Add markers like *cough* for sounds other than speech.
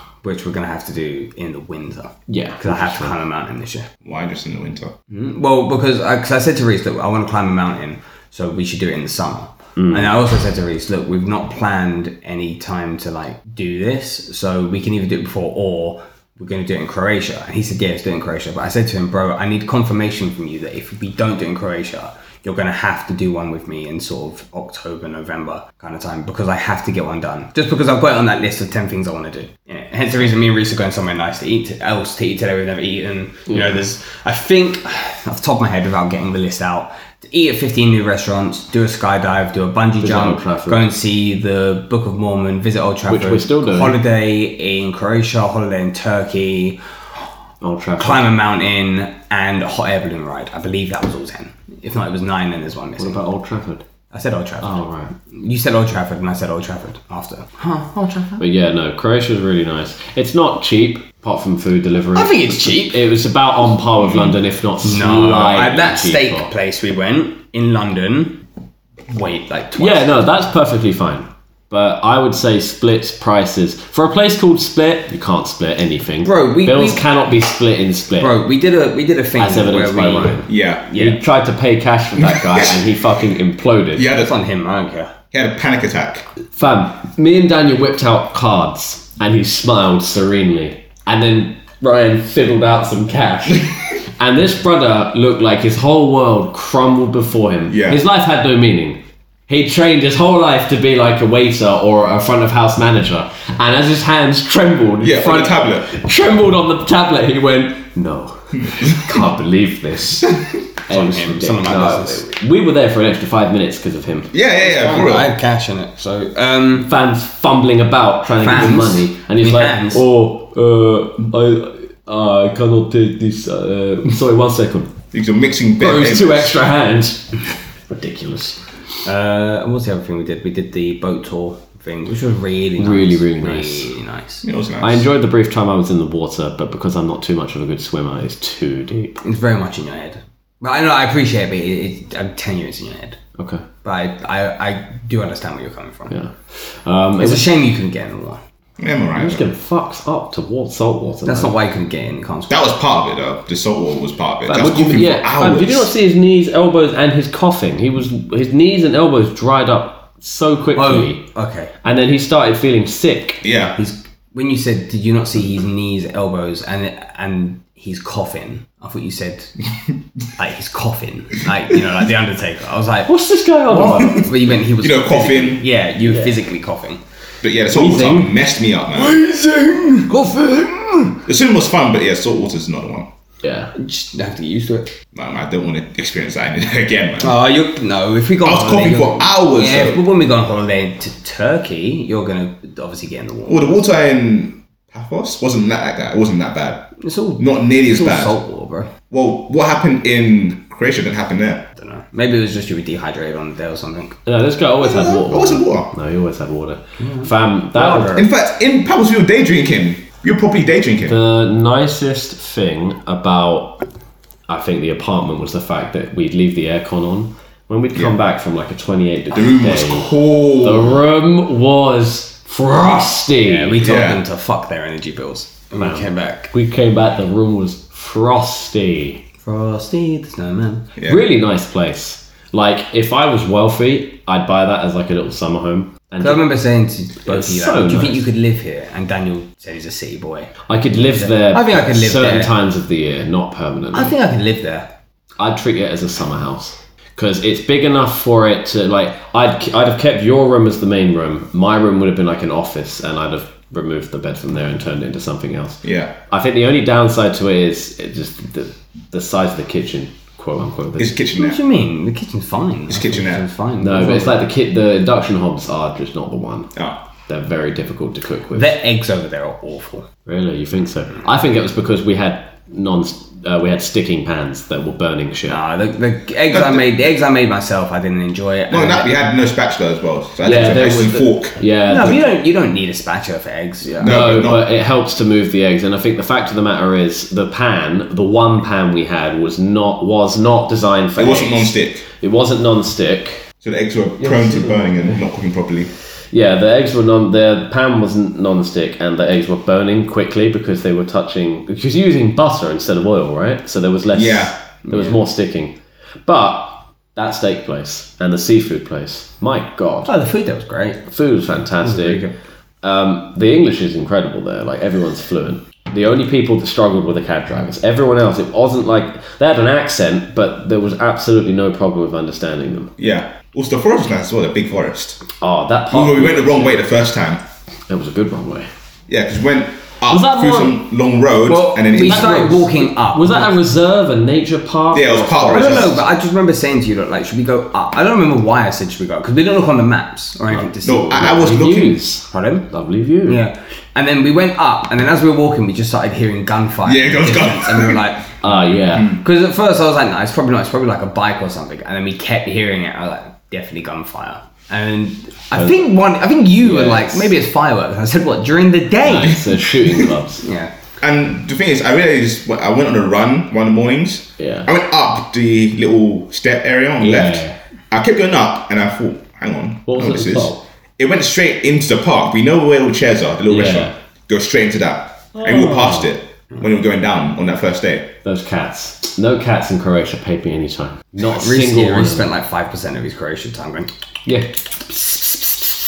Which we're going to have to do in the winter. Yeah, Because I have to climb a mountain this year. Why just in the winter? Well, because I, cause I said to Reese that I want to climb a mountain, so we should do it in the summer. And I also said to Reese, look, we've not planned any time to like do this, so we can either do it before or we're going to do it in Croatia. And he said, yeah, let's do it in Croatia. But I said to him, bro, I need confirmation from you that if we don't do it in Croatia, you're going to have to do one with me in sort of October, November kind of time because I have to get one done. Just because I've got it on that list of 10 things I want to do. Yeah. Hence the reason me and Reese are going somewhere nice to eat, else to eat today we've never eaten. You know, there's, I think, *sighs* off the top of my head without getting the list out, to eat at 15 new restaurants, do a skydive, do a bungee Old jump, Trafford. go and see the Book of Mormon, visit Old Trafford. we're still doing. Holiday in Croatia, holiday in Turkey, Old Trafford. climb a mountain, and a hot air balloon ride. I believe that was all 10. If not, it was 9 and there's one missing. What about Old Trafford? I said Old Trafford. Oh right. You said Old Trafford, and I said Old Trafford after. Huh, Old Trafford? But yeah, no, Croatia's really nice. It's not cheap, apart from food delivery. I think it's cheap. It was about on par with London, if not slightly No, at that steak cheaper. place we went in London, wait, like twice. Yeah, no, that's perfectly fine. But I would say splits prices for a place called Split. You can't split anything, Bro, we- bills we- cannot be split in Split. Bro, we did a we did a thing As where evidenced we, by Ryan. Yeah. You Yeah. tried to pay cash for *laughs* that guy and he fucking imploded. He had, That's a, on him. I don't care. he had a panic attack. Fam, me and Daniel whipped out cards and he smiled serenely. And then Ryan fiddled out *laughs* some cash. and this brother looked like his whole world crumbled before him. Yeah. His life had no meaning. He trained his whole life to be like a waiter or a front of house manager. And as his hands trembled, in Yeah, on front the tablet. trembled on the tablet, he went, *laughs* No, can't believe this. It was him, some of my ridiculous. business. we were there for an extra five minutes because of him Yeah, yeah, yeah. for real. I had cash in it, so um, fans fumbling about trying to give him Fans? money, and he's You mean like, hands? "Oh, uh, I, I cannot take this. Uh, sorry, *laughs* one second. These are mixing It was bits. two extra hands. Ridiculous. uh, what's the other thing we did? We did the boat tour thing, which was really, nice. Really, really nice. really nice. It was nice. I enjoyed the brief time I was in the water, but because I'm not too much of a good swimmer, it's too deep. It's very much in your head. But I know I appreciate it, but it, it, I'm telling you, it's in your head. Okay, But I, I, I do understand where you're coming from. yeah. Um, it It's a was shame you couldn't get in the water. Yeah, I'm alright. getting fucks up to wa- salt water. That's man. not why you couldn't get in. You can't. That was part of it, though. The salt water was part of it. That was Would you- cooking for yeah, hours. fam, did you not see his knees, elbows, and his coughing? He was his knees and elbows dried up so quickly, Oh, okay. and then he started feeling sick. Yeah. He's when you said, did you not see his knees, elbows, and and he's coughing? I thought you *laughs* said like he's coughing, like you know, like the Undertaker. I was like, What's this guy on about? but you meant he was You know, physically- coughing. Yeah, you were physically coughing. But yeah, the salt water Wheezing. messed me up, man. Coughing. The swim was fun, but yeah, salt water's not the one. *laughs* Yeah. Just have to get used to it. Like, I don't want to experience that *laughs* again, man. Oh, you no. If we go, on I was holiday, coughing you're- for hours, Yeah, though. but when we go on holiday to Turkey, you're gonna obviously get in the water. Well, the water in Paphos wasn't that like that. It wasn't that bad. It's all Not nearly as it's all bad. salt water, bro. Well, what happened in Croatia didn't happen there. I don't know. Maybe it was just you were dehydrated on the day or something. No, this guy always had water. I wasn't water. No, he always had water. Fam, that Water. In fact, in Paphos, we were day drinking. You're probably day drinking. the nicest thing about I think the apartment was the fact that we'd leave the aircon on. When we'd come back from like a 28 degree the room day, was cold. the room was frosty. Yeah, we told Yeah. them to fuck their energy bills, and we came back. we came back, the room was frosty. Frosty the Snowman. Yeah. Really nice place. Like, if I was wealthy, I'd buy that as like a little summer home. And I remember saying to both of you, so like, do you think nice. you could live here? And Daniel said he's a city boy. I could live there I think I could live certain there. times of the year, not permanently. I think I could live there. I'd treat it as a summer house because it's big enough for it to like. I'd I'd have kept your room as the main room. My room would have been like an office, and I'd have removed the bed from there and turned it into something else. yeah. I think the only downside to it is it just the the size of the kitchen, quote unquote. It's kitchen What do now. you mean? The kitchen's fine. It's kitchenette. It's fine. no, but it's like the kit. The induction hobs are just not the one. Oh. They're very difficult to cook with. their eggs over there are awful. really, you think so? I think it was because we had non uh, we had sticking pans that were burning shit. Ah, the, the eggs I made, the eggs I made myself, I didn't enjoy it. No, And- that we had no spatula as well. So I Yeah, yeah, there had was a the- fork. Yeah, no, but you don't. You don't need a spatula for eggs. Yeah. No. but No, but not- it helps to move the eggs. And I think the fact of the matter is, the pan, the one pan we had, was not was not designed for. It wasn't eggs. non-stick, It wasn't non-stick. so the eggs were prone to burning and not cooking properly. Yeah, the eggs were non. The pan was n- non-stick, and the eggs were burning quickly because they were touching. Because you're using butter instead of oil, right? So there was less. Yeah. There was more sticking, but that steak place and the seafood place. My God, Oh, the food there was great. food was Mm, fantastic. good. Um, the English is incredible there. Like everyone's fluent. The only people that struggled were the cab drivers. Everyone else, it wasn't like they had an accent, but there was absolutely no problem with understanding them. Yeah. Also, the forest was nice as well, the big forest. Oh, that Although part we went the wrong way the first time. it was a good one way. Yeah, because we went up Was that through the some long roads Well, and then we into- started walking up. Was that a reserve, a nature park? Yeah, it was part I of don't it. know, but I just remember saying to you, look, like, should we go up? I don't remember why I said should we go because we didn't look on the maps or anything to see. No, what we I, I were- was Lovely looking. views. Pardon? Lovely view. Yeah. And then we went up, and then as we were walking, we just started hearing gunfire. Yeah, in the guns, distance, guns. And we were like, Ah, yeah. Hmm. *laughs* because at first I was like, no, it's probably not. It's probably like a bike or something. And then we kept hearing it. I was like, definitely gunfire. And I think one, I think you were like, Yes. maybe it's fireworks. I said, what during the day? Nice. They're shooting clubs. Yeah. And the thing is, I realized when I went on a run one of the mornings. Yeah. I went up the little step area on the Yeah. left. I kept going up, and I thought, hang on, What was I know it this as is. well? It went straight into the park. We know where all the chairs are, the little Yeah. Oh. restaurant. Go straight into that, and we were past it when we were going down on that first day. Those cats. No cats in Croatia paid me any time. Not a Recently, single yeah, one. he of them. spent like five percent of his Croatian time going. Yeah.